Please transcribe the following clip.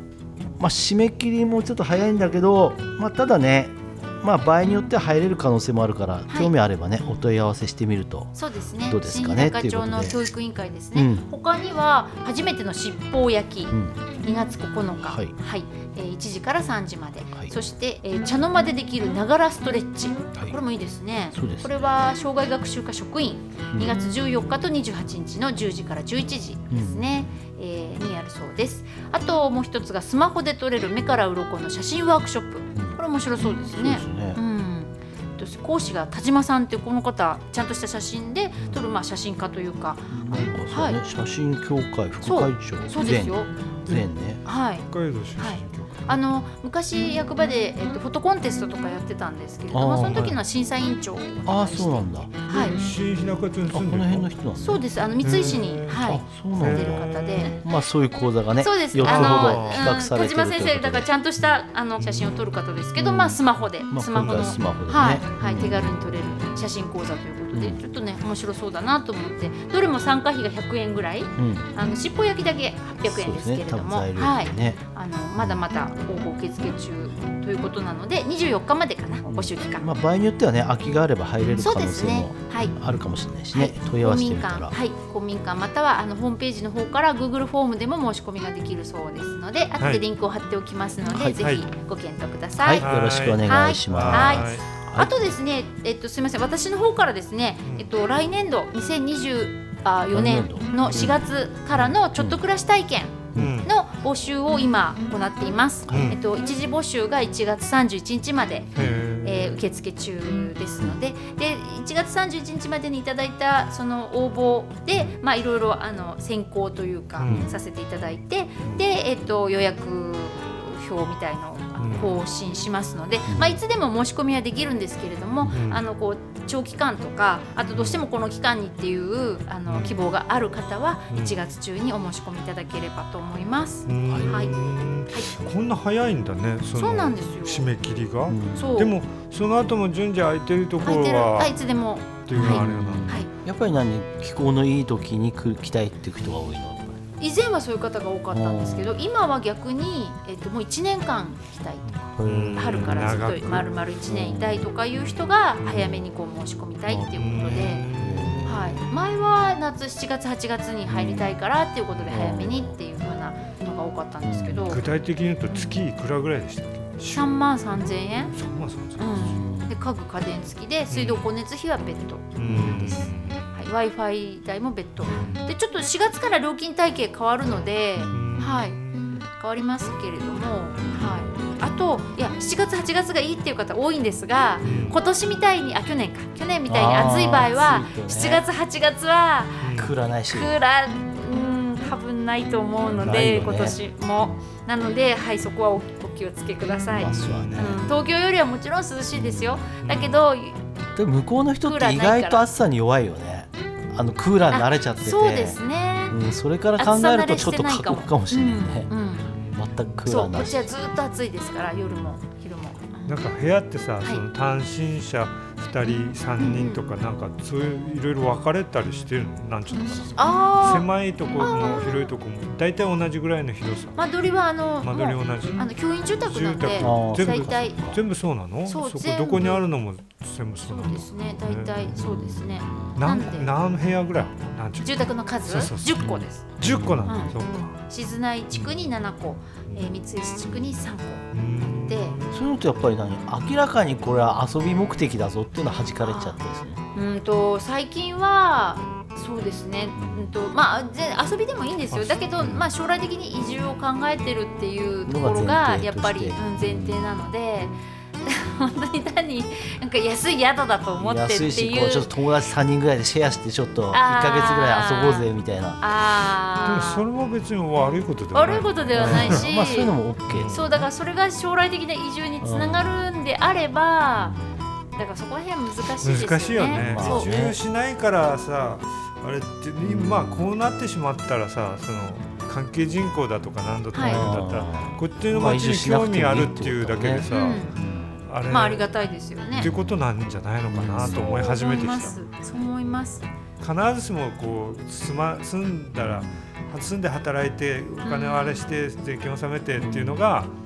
まあ、締め切りもちょっと早いんだけど、まあ、ただね、まあ、場合によっては入れる可能性もあるから、興味あればねお問い合わせしてみるとそうですねどうですかね新日高町のっていうことで教育委員会ですね、うん他には初めてのしっぽう焼き、ん2月9日、ははいいえー1時から3時まで、はいそして、えー茶の間でできるながらストレッチ、いこれもいいですねそうですねこれは障害学習科職員2月14日と28日の10時から11時ですね、えーにあるそうですあともう一つがスマホで撮れる目から鱗の写真ワークショップこれ面白そうですね、そうですねうん講師が田島さんっていうこの方ちゃんとした写真で撮るまあ写真家というかなんかそうね、は写真協会副そう会長そうですよ前前ねはい北海道出身教会。あの昔役場で、えっと、フォトコンテストとかやってたんですけれどあもーその時の審査委員長をああそうなんだあはい新日中町にこ住のんで辺るのの。人なんだそうですあの三井市に、へーはいあそうなん出だてる方で。まあそういう講座がねそうです4つあほどの、企画さうれん、田島てるとい先生うことだでからちゃんとしたあの写真を撮る方ですけど、うんまあスマホで、まあスマホ今の回スマホでねはい、はい、手軽に撮れる写真講座ということで、うんちょっとね面白そうだなと思ってどれも参加費が100円ぐらいうんあのしっぽ焼きだけ800そ円うでですすけねれど多分も、材料は費いでねあのまだまだ応募受付中ということなので24日までかな募集期間、まあ場合によってはね空きがあれば入れるそ可うで能す性ねもはいあるかもしれないしはねい問い合わせ公て民みた館らはい公民館またはあのホームページの方から Google フォームでも申し込みができるそうですので後はでいリンクを貼っておきますので、はいぜはいひご検討くださ。はいいよろしくお願いしまはいはいあとですね、えっとすみません、私の方からですね、うんえっと来年度2024年来年度の4月からのちょっと暮らし体験うん。の募集を今行っています。うんえっと一時募集が1月31日まで。えへー受付中ですのでで1月31日までにいただいたその応募でまあいろいろあの選考というか、うんさせていただいてで、えっと予約表みたいのをあの更新しますので、まあ、いつでも申し込みはできるんですけれども、うんあのこう長期間とかあとどうしてもこの期間にっていうあうのん希望がある方はうん1月中にお申し込みいただければと思います。ーうんはいこんな早いんだね。そのそうなんです締よめ切りがう。んそうでもその後も順次空いてるとこ空いろてるあいはつでも、っていうのがあるよな。はい、やっぱり何気候のいい時に来来たいっていう人が多いの以前はそういう方が多かったんですけど今は逆に、えっともう1年間いたいとかうん春からずっ長とく丸々1年いたいとかいう人が早めにこう申し込みたいっていうことで、はい、前は夏7月8月に入りたいからっていうことでうん早めにっていうふうなのが多かったんですけど具体的に言うと月いくらぐらいでしたっけ？ 3万3000円、三万三千うん、で家具家電付きで水道光熱費は別途、うんですはい、w i f i 代も別途でちょっと4月から料金体系変わるので、はい、変わりますけれども、はい、あといや7月8月がいいっていう方多いんですがうん今年みたいにあ去年か去年みたいに暑い場合はあー暑い7とね月8月は食らないしクーラーうん多分ないと思うのないで、よね今年もなのではいそこはおお気をつけください、ますわね、うん東京よりはもちろん涼しいですよだけどでも向こうの人って意外と暑さに弱いよねあのクーラーに慣れちゃっててそうですねうんそれから考えるとちょっと過酷かもしれないね、うん全くクーそラーうなこっしちはずっと暑いですから夜も昼もなんか部屋ってさ、いその単身者2人3人とかなんかそういういろいろ分かれたりしてるのなんちゅうのかなああ狭いところも広いところも大体同じぐらいの広さ間取りはあの間取りも同うじあの教員住宅なんで住宅大あ全部体全部そうなのそそうこ全部どこにあるのも全部そそううなのですね大体そうですね何なんで何部屋ぐらいあるのなんちゅうの住宅の数そうそうそう10個です10個なんだ、うんそうか静内地区に7個、えー、三石地区に3個うんでそういうのってやっぱり何明らかにこれは遊び目的だぞっていうのは弾かれちゃってですねうんと最近はそうですね、うんとまあ、ぜ遊びでもいいんですよあだけど、まあ、将来的に移住を考えてるっていうところのが前が提やっぱとり、しうてん、前提なので 本当に単になんか安い宿だと思ってって安いしいこううちょっと友達3人ぐらいでシェアしてちょっと1か月ぐらい遊ぼうぜみたいなでもあそれは別に悪いことではな悪いいことではないし、まあそういうのも OK そうだからそれが将来的な移住につながるんであれば、だからそこら辺は難しいですよね。難しいよねまあそう移住しないからさあれって今こうなってしまったらさその関係人口だとか何だとかいうんだったら、こっちの町に興味あるっていうだけでさ、ううんあれ、ん、まあありがたいですよねって。ことなんじゃないのかなと思い始めてきたそう思いますそう思います。必ずしもこう住,、ま、住んだら住んで働いてお金をあれして税金を納めてっていうのが、